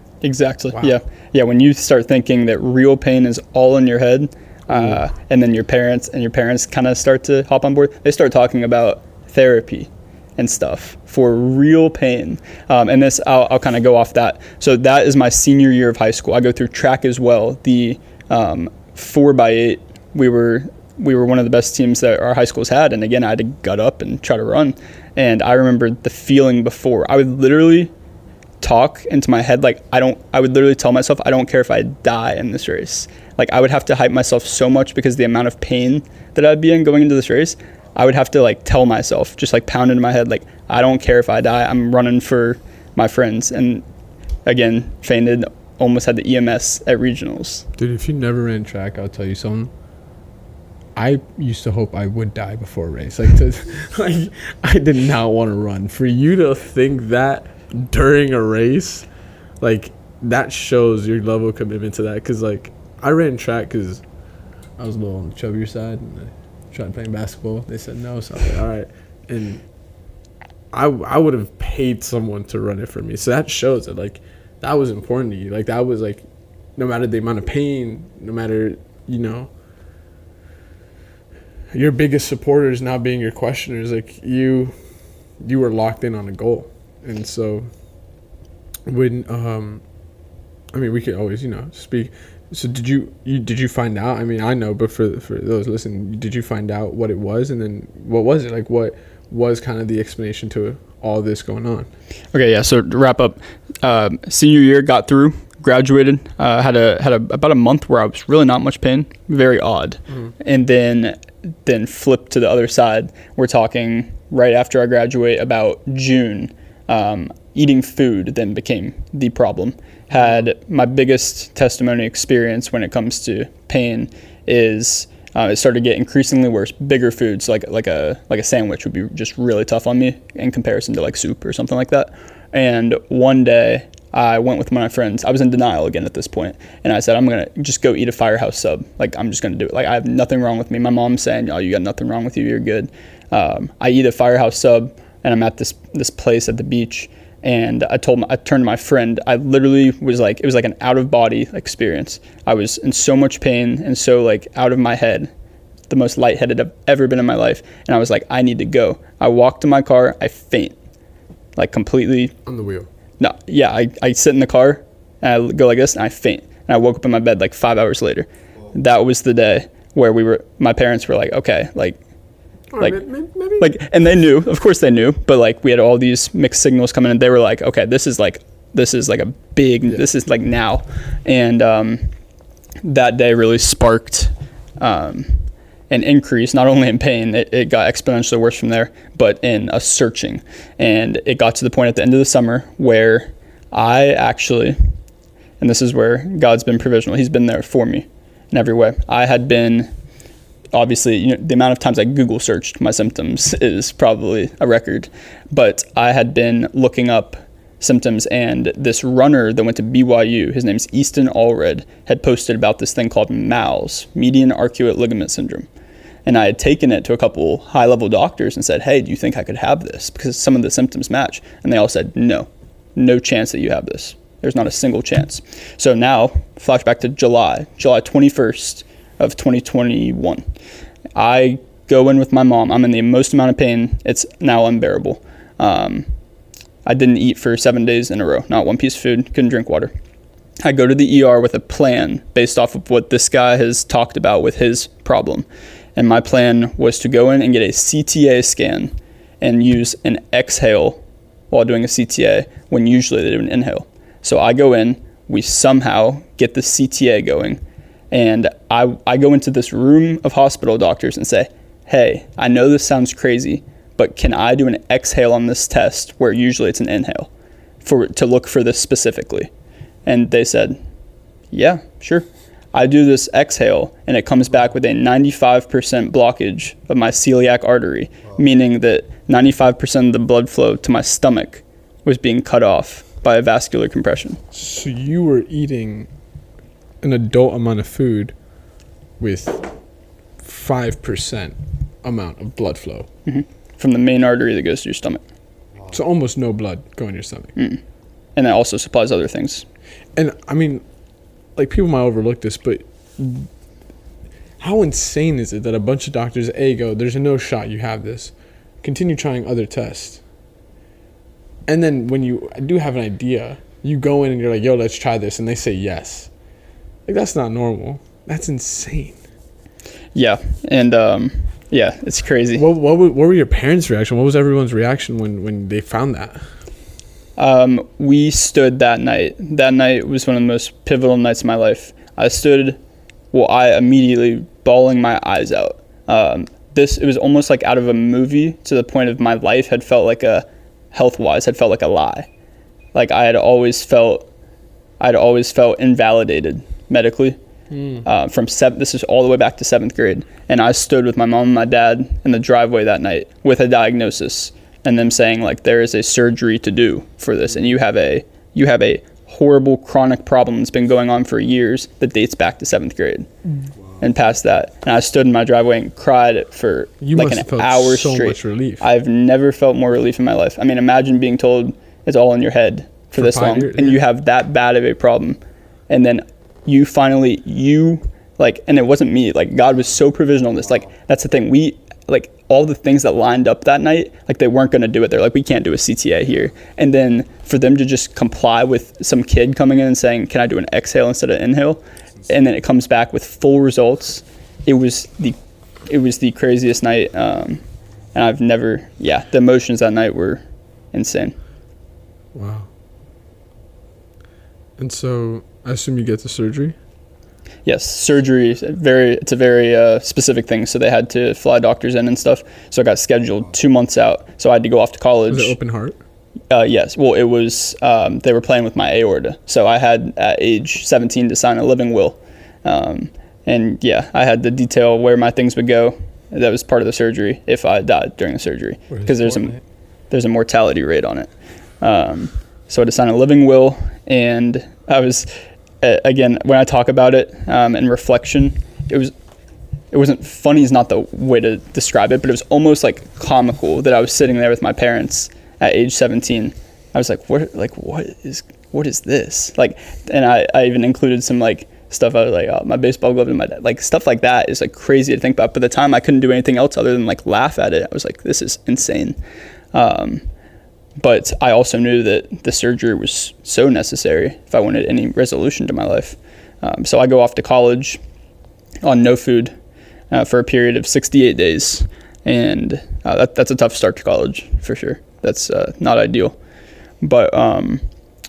Exactly. Wow. Yeah. Yeah. When you start thinking that real pain is all in your head, uh, and then your parents and your parents kind of start to hop on board, they start talking about therapy and stuff for real pain. Um, and this, I'll, I'll kind of go off that. So that is my senior year of high school. I go through track as well. The um, four by eight, we were we were one of the best teams that our high schools had. And again, I had to gut up and try to run. And I remember the feeling before. I would literally talk into my head like I don't I would literally tell myself I don't care if I die in this race. Like I would have to hype myself so much because the amount of pain that I'd be in going into this race, I would have to like tell myself, just like pound into my head like I don't care if I die. I'm running for my friends and again, fainted almost had the EMS at regionals. Dude, if you never ran track, I'll tell you something. I used to hope I would die before a race. Like, to, like I did not want to run. For you to think that during a race, like that shows your level of commitment to that. Because like I ran track because I was a little on the chubbier side and I tried playing basketball. They said no, so I was like, all right. And I I would have paid someone to run it for me. So that shows that like that was important to you. Like that was like no matter the amount of pain, no matter you know your biggest supporters now being your questioners, like you you were locked in on a goal. And so when um I mean we could always, you know, speak so did you, you did you find out? I mean, I know, but for for those listening, did you find out what it was, and then what was it like? What was kind of the explanation to all this going on? Okay, yeah. So to wrap up, uh, senior year got through, graduated, uh, had a had a, about a month where I was really not much pain, very odd, and then then flipped to the other side. We're talking right after I graduate, about June. Um, eating food then became the problem. Had my biggest testimony experience when it comes to pain is uh, it started to get increasingly worse. Bigger foods like like a like a sandwich would be just really tough on me in comparison to like soup or something like that. And one day I went with my friends. I was in denial again at this point, and I said I'm gonna just go eat a firehouse sub. Like I'm just gonna do it. Like I have nothing wrong with me. My mom's saying, "Oh, you got nothing wrong with you. You're good." Um, I eat a firehouse sub, and I'm at this this place at the beach, and I told my, I turned to my friend. I literally was like, it was like an out of body experience. I was in so much pain and so like out of my head, the most lightheaded I've ever been in my life. And I was like, I need to go. I walk to my car. I faint, like completely. On the wheel. No, yeah. I, I sit in the car and I go like this and I faint. And I woke up in my bed like five hours later. That was the day where we were. My parents were like, okay, like like like and they knew of course they knew but like we had all these mixed signals coming in. They were like okay this is like this is like a big this is like now. And um, that day really sparked um, an increase not only in pain it, it got exponentially worse from there but in a searching. And it got to the point at the end of the summer where i actually and this is where god's been provisional he's been there for me in every way. I had been obviously you know, the amount of times I Google searched my symptoms is probably a record. But I had been looking up symptoms, and this runner that went to BYU, his name's Easton Allred, had posted about this thing called MALS, median arcuate ligament syndrome. And I had taken it to a couple high level doctors and said, Hey, do you think I could have this? Because some of the symptoms match. And they all said, No, no chance that you have this. There's not a single chance. So now, flashback to July, July 21st of 2021. I go in with my mom. I'm in the most amount of pain. It's now unbearable. Um, I didn't eat for seven days in a row, not one piece of food, couldn't drink water. I go to the ER with a plan based off of what this guy has talked about with his problem. And my plan was to go in and get a CTA scan and use an exhale while doing a CTA when usually they do an inhale. So I go in, we somehow get the CTA going, and I, I go into this room of hospital doctors and say, hey, I know this sounds crazy, but can I do an exhale on this test where usually it's an inhale for to look for this specifically? And they said, yeah, sure. I do this exhale and it comes back with a 95% blockage of my celiac artery, meaning that 95% of the blood flow to my stomach was being cut off by a vascular compression. So you were eating an adult amount of food with five percent amount of blood flow. Mm-hmm. from the main artery that goes to your stomach, So almost no blood going to your stomach. Mm. and that also supplies other things. And I mean, like people might overlook this, but how insane is it that a bunch of doctors a go, there's no shot you have this, continue trying other tests, and then when you do have an idea, you go in and you're like, yo, let's try this, and they say yes. Like that's not normal. That's insane. Yeah, and um, yeah, it's crazy. What what, were- what were your parents' reaction? What was everyone's reaction when when they found that? Um, we stood that night. That night was one of the most pivotal nights of my life. I stood, well, I immediately bawling my eyes out. Um, this it was almost like out of a movie to the point of my life had felt like a health wise had felt like a lie. Like I had always felt, I'd always felt invalidated medically. Uh, from seven, this is all the way back to seventh grade, and I stood with my mom and my dad in the driveway that night with a diagnosis, and them saying like there is a surgery to do for this, and you have a you have a horrible chronic problem that's been going on for years that dates back to seventh grade, and past that, and I stood in my driveway and cried for You like must an have felt hour so straight. much relief. I've never felt more relief in my life. I mean, imagine being told it's all in your head for, For this long, years, and yeah. you have that bad of a problem, and then you finally you like, and it wasn't me. Like God was so provisional in this. Like that's the thing. We like all the things that lined up that night. Like they weren't going to do it. They're like, we can't do a CTA here. And then for them to just comply with some kid coming in and saying, can I do an exhale instead of inhale? And then it comes back with full results. It was the it was the craziest night. Um, and I've never, yeah, the emotions that night were insane. Wow. And so I assume you get the surgery. Yes, surgery. Very, it's a very uh, specific thing. So they had to fly doctors in and stuff. So I got scheduled two months out. So I had to go off to college. Was it open heart? Uh, yes. Well, it was. Um, they were playing with my aorta. So I had at age 17 to sign a living will, um, and yeah, I had to detail where my things would go. That was part of the surgery if I died during the surgery because there's a there's a mortality rate on it. Um, so I had to sign a living will, and I was again when I talk about it um, in reflection, it was it wasn't funny is not the way to describe it, but it was almost like comical that I was sitting there with my parents at age 17. I was like, what like what is what is this? Like and I, I even included some like stuff I was like, oh, my baseball glove and my dad like stuff like that is like crazy to think about. But at the time I couldn't do anything else other than like laugh at it. I was like, this is insane. Um, but I also knew that the surgery was so necessary if I wanted any resolution to my life. Um, so I go off to college on no food uh, for a period of 68 days, and uh, that, that's a tough start to college for sure. That's uh, not ideal. But um,